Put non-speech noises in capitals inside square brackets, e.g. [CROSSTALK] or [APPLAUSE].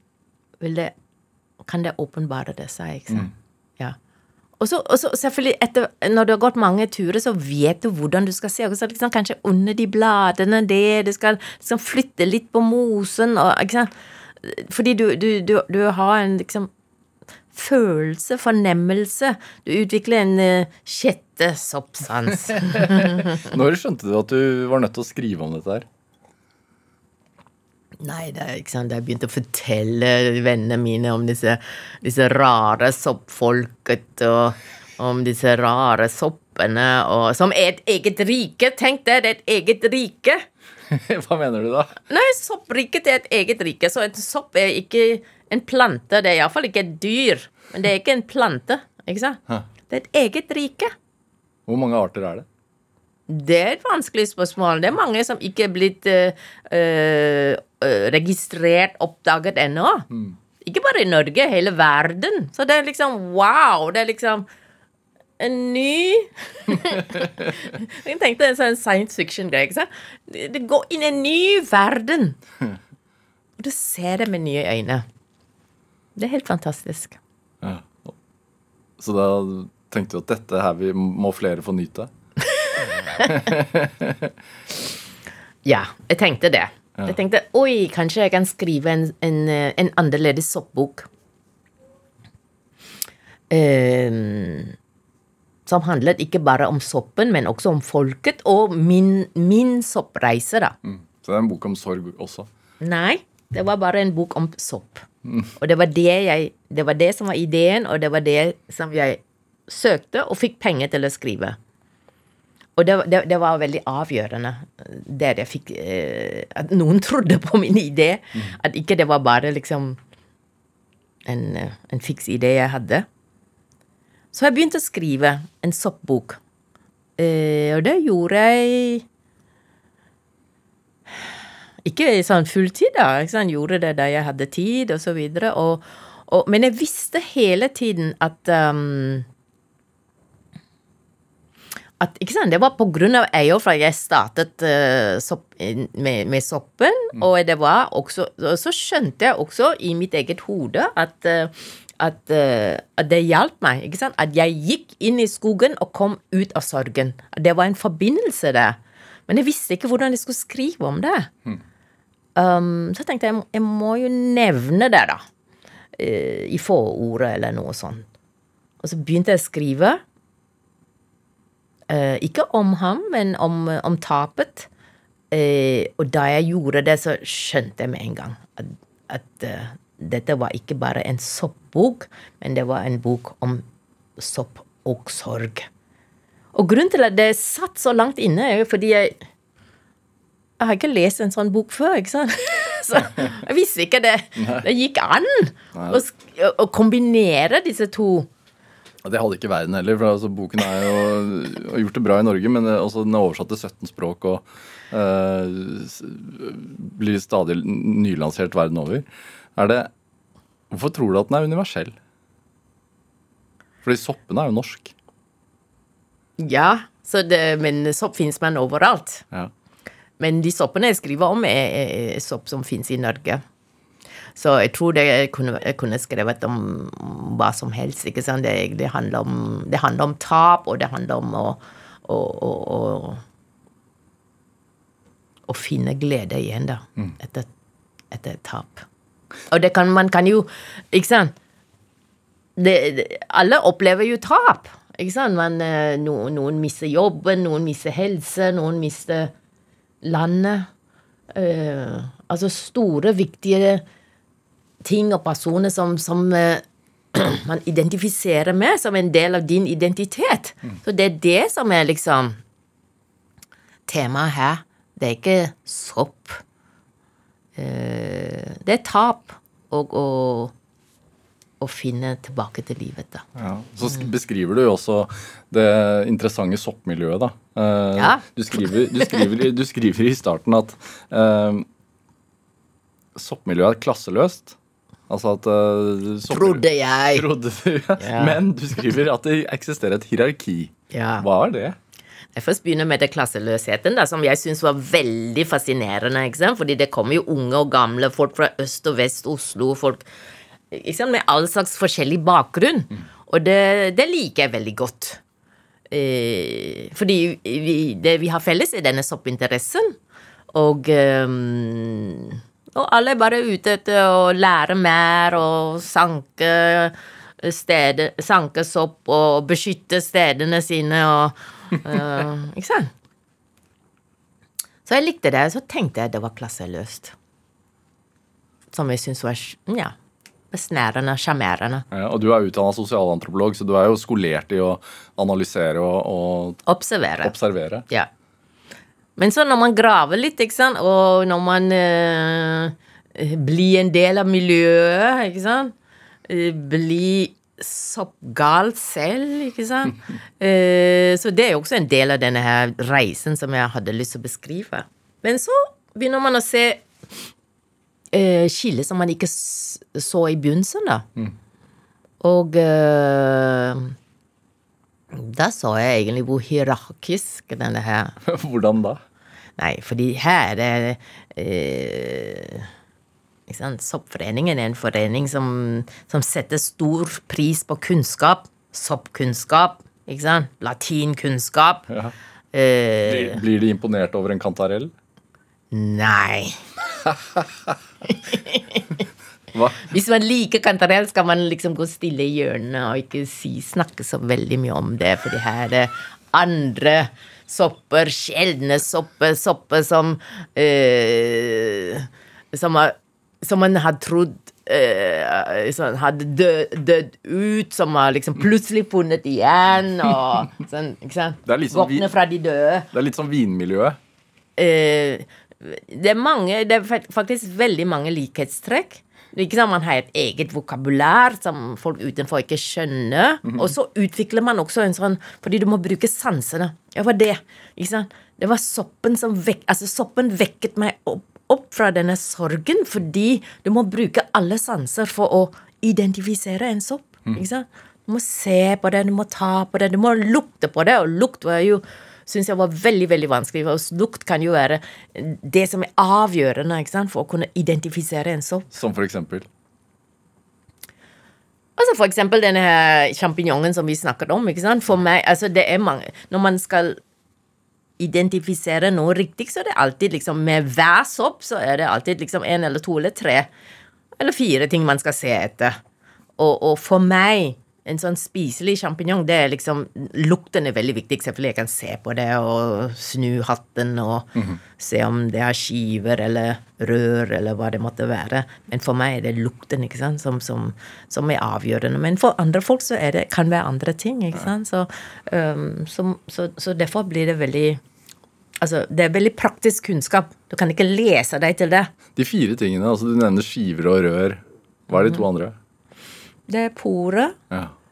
det Kan det åpenbare det seg, ikke sant? Ja. Og så, og så selvfølgelig, etter, når du har gått mange turer, så vet du hvordan du skal se. Så liksom, kanskje under de bladene det, du skal liksom flytte litt på mosen og ikke sant? Fordi du, du, du, du har en liksom følelse, fornemmelse. Du utvikler en uh, sjette soppsans. [LAUGHS] Når skjønte du at du var nødt til å skrive om dette her? Nei, det er ikke sant. Jeg begynte å fortelle vennene mine om disse, disse rare soppfolket, og om disse rare soppene, og som er et eget rike. Tenk det, det er et eget rike. [LAUGHS] Hva mener du da? Nei, soppriket er et eget rike, så en sopp er ikke en plante. Det er iallfall ikke et dyr, men det er ikke en plante, ikke sant? Hæ. Det er et eget rike. Hvor mange arter er det? Det er et vanskelig spørsmål. Det er mange som ikke er blitt uh, registrert, oppdaget ennå. Ikke bare i Norge, hele verden. Så det er liksom wow. Det er liksom en ny [LAUGHS] Jeg tenkte en sånn science fiction-greie. ikke sant? Det, det går inn i en ny verden. [LAUGHS] Og du ser det med nye øyne. Det er helt fantastisk. Ja. Så da tenkte du at dette her vi må flere få nyte? [LAUGHS] Ja, jeg tenkte det. Jeg tenkte oi, kanskje jeg kan skrive en, en, en annerledes soppbok. Um, som handlet ikke bare om soppen, men også om folket og min, min soppreise, da. Mm. Så det er en bok om sorg også. Nei, det var bare en bok om sopp. Og det var det, jeg, det var det som var ideen, og det var det som jeg søkte og fikk penger til å skrive. Og det, det, det var veldig avgjørende der jeg fikk eh, At noen [LAUGHS] trodde på min idé. At ikke det var bare liksom en, eh, en fiks idé jeg hadde. Så jeg begynte å skrive en soppbok. Eh, og det gjorde jeg ikke sånn fulltid, da. Ikke sant? Gjorde det da jeg hadde tid, og så videre. Og, og, men jeg visste hele tiden at um, at, Det var på grunn av Eyolf at jeg startet uh, sopp, med, med soppen. Og det var også, så skjønte jeg også i mitt eget hode at, eh, at, eh, at det hjalp meg. ikke sant? At jeg gikk inn i skogen og kom ut av sorgen. Det var en forbindelse der. Men jeg visste ikke hvordan jeg skulle skrive om det. Um, så tenkte jeg jeg må jo nevne det, da. eh, I forordet eller noe sånt. Og så begynte jeg å skrive. Eh, ikke om ham, men om, om tapet. Eh, og da jeg gjorde det, så skjønte jeg med en gang at, at eh, dette var ikke bare en soppbok, men det var en bok om sopp og sorg. Og grunnen til at det satt så langt inne, er jo fordi jeg jeg har ikke lest en sånn bok før, ikke sant? [LAUGHS] Så jeg visste ikke det. Det gikk an å, å kombinere disse to Det hadde ikke verden heller, for altså, boken er jo har gjort det bra i Norge, men eh, også den er oversatt til 17 språk og eh, blir stadig nylansert verden over. Er det Hvorfor tror du at den er universell? Fordi soppene er jo norsk. Ja, så det, men sopp finnes man overalt. Ja. Men de soppene jeg skriver om, er, er sopp som finnes i Norge. Så jeg tror det jeg kunne, jeg kunne skrevet om hva som helst. ikke sant? Det, det, handler om, det handler om tap, og det handler om å, å, å, å, å finne glede igjen, da. Etter, etter tap. Og det kan, man kan jo Ikke sant? Det, det, alle opplever jo tap. Ikke sant? Man, eh, no, noen mister jobben, noen mister helse, noen mister landet. Uh, altså store, viktige ting og personer som, som eh, [CLEARS THROAT] man identifiserer med som en del av din identitet. Så det er det som er liksom temaet her. Det er ikke sopp. Eh, det er tap og å, finne tilbake til livet, da. Ja. Så beskriver du jo også det interessante soppmiljøet, da. Eh, Ja. Du, skriver, du, skriver, du skriver i starten at eh, soppmiljøet er klasseløst. Altså at uh, Trodde jeg. Trodde du, [LAUGHS] Ja. Men du skriver at det eksisterer et hierarki. Ja. Hva er det? Jeg først begynner med det klasseløsheten, da, som jeg syns var veldig fascinerende. Ikke sant? Fordi det kommer jo unge og gamle, folk fra øst og vest Oslo, folk ikke sant? med all slags forskjellig bakgrunn. Og det, det liker jeg veldig godt. Eh, fordi vi, det vi har felles, er denne soppinteressen. Og ehm, og alle er bare ute etter å lære mer og sanke steder, sanke sopp og beskytte stedene sine og uh, Ikke sant? Så jeg likte det. Så tenkte jeg det var klasseløst. Som jeg syns var ja, besnærende, sjarmerende. Ja, og du er utdanna sosialantropolog, så du er jo skolert i å analysere og, og Observere. observere. Ja. Men så når man graver litt, ikke sant, og når man eh, blir en del av miljøet, ikke sant, eh, blir soppgal selv, ikke sant, [LAUGHS] eh, så det er jo også en del av denne her reisen som jeg hadde lyst til å beskrive. Men så begynner man å se eh, skillet som man ikke så i begynnelsen, da. Og eh, da så jeg egentlig hvor hierarkisk denne her [LAUGHS] Hvordan da? Nei, fordi her er det eh, ikke sant? Soppforeningen er en forening som, som setter stor pris på kunnskap. Soppkunnskap, ikke sant? Latinkunnskap. Ja. Eh, Blir, de imponert over en kantarell? nei. [LAUGHS] Hva? Hvis man liker kantarell, skal man liksom gå stille i hjørnet og ikke si, snakke så veldig mye om det, for det her er det andre sopper, sjeldne sopper, sopper som øh, som, har, som man har trodd øh, sånn, hadde død, dødd ut, som har liksom plutselig funnet igjen, og sånn, ikke sant? Det liksom Våkne fra de døde. Det er litt som vinmiljøet. Uh, det er mange Det er faktisk veldig mange likhetstrekk. Ikke sant? Man har et eget vokabulær som folk utenfor ikke skjønner. Og så utvikler man også en sånn Fordi du må bruke sansene. Det var det? Ikke sant? Det var soppen som vek, altså soppen vekket meg opp, opp fra denne sorgen, fordi du må bruke alle sanser for å identifisere en sopp. Ikke sant? Du må se på det, du må ta på det, du må lukte på det, og lukt var jo syns jeg var veldig veldig vanskelig. Og lukt kan jo være det som er avgjørende for å kunne identifisere en sopp. Som for eksempel. Altså For eksempel denne her sjampinjongen som vi snakket om. For meg, altså det er mange Når man skal identifisere noe riktig, så er det alltid liksom Med hver sopp så er det alltid liksom en eller to eller tre eller fire ting man skal se etter. Og, og for meg, en sånn spiselig sjampinjong, det er liksom Lukten er veldig viktig. Selvfølgelig jeg kan se på det og snu hatten og se om det har skiver eller rør eller hva det måtte være. Men for meg er det lukten ikke sant, som, som, som er avgjørende. Men for andre folk så er det, kan det være andre ting. ikke sant? Så, um, så, så, så derfor blir det veldig Altså, det er veldig praktisk kunnskap. Du kan ikke lese deg til det. De fire tingene, altså Du nevner skiver og rør. Hva er de to andre? Det er porer. Ja.